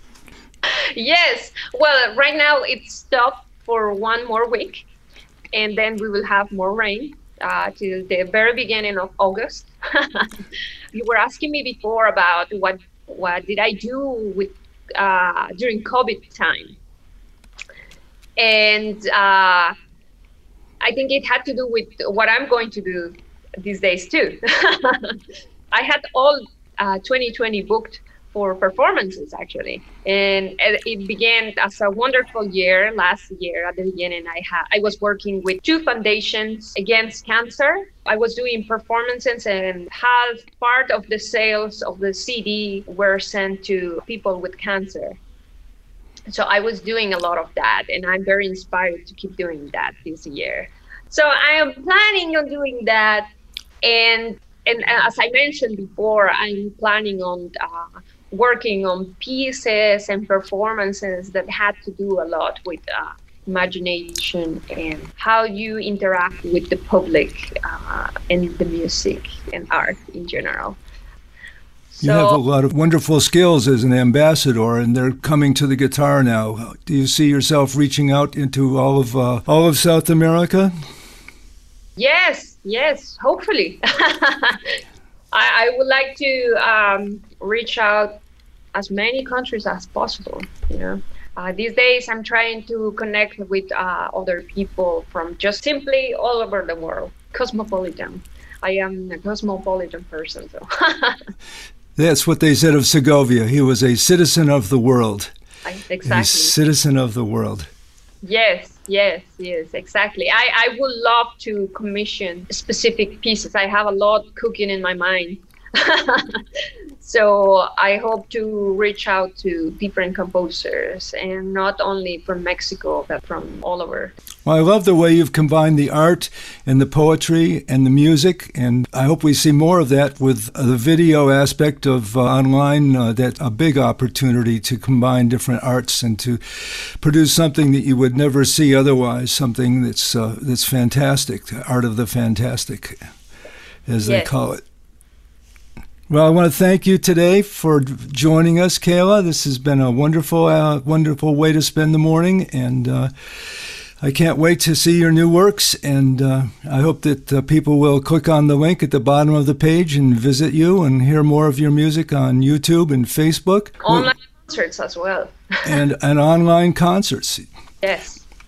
Yes, well, right now it's stopped for one more week, and then we will have more rain uh, till the very beginning of August. you were asking me before about what what did I do with uh, during COVID time and uh, I think it had to do with what I'm going to do these days too. I had all uh, 2020 booked for performances actually, and it began as a wonderful year last year. At the beginning, I had I was working with two foundations against cancer. I was doing performances, and half part of the sales of the CD were sent to people with cancer so I was doing a lot of that, and I'm very inspired to keep doing that this year. So I am planning on doing that, and and as I mentioned before, I'm planning on uh, working on pieces and performances that had to do a lot with uh, imagination and how you interact with the public uh, and the music and art in general. You have a lot of wonderful skills as an ambassador, and they're coming to the guitar now. Do you see yourself reaching out into all of uh, all of South America? Yes, yes. Hopefully, I, I, would like to um, reach out as many countries as possible. You know, uh, these days I'm trying to connect with uh, other people from just simply all over the world. Cosmopolitan. I am a cosmopolitan person, so. That's what they said of Segovia. He was a citizen of the world. Exactly. A citizen of the world. Yes, yes, yes, exactly. I, I would love to commission specific pieces. I have a lot cooking in my mind. So I hope to reach out to different composers and not only from Mexico, but from all over. Well, I love the way you've combined the art and the poetry and the music, and I hope we see more of that with the video aspect of uh, online. Uh, that a big opportunity to combine different arts and to produce something that you would never see otherwise. Something that's uh, that's fantastic, the art of the fantastic, as yes. they call it. Well, I want to thank you today for joining us, Kayla. This has been a wonderful, uh, wonderful way to spend the morning, and uh, I can't wait to see your new works. And uh, I hope that uh, people will click on the link at the bottom of the page and visit you and hear more of your music on YouTube and Facebook. Online concerts as well. and and online concerts. Yes.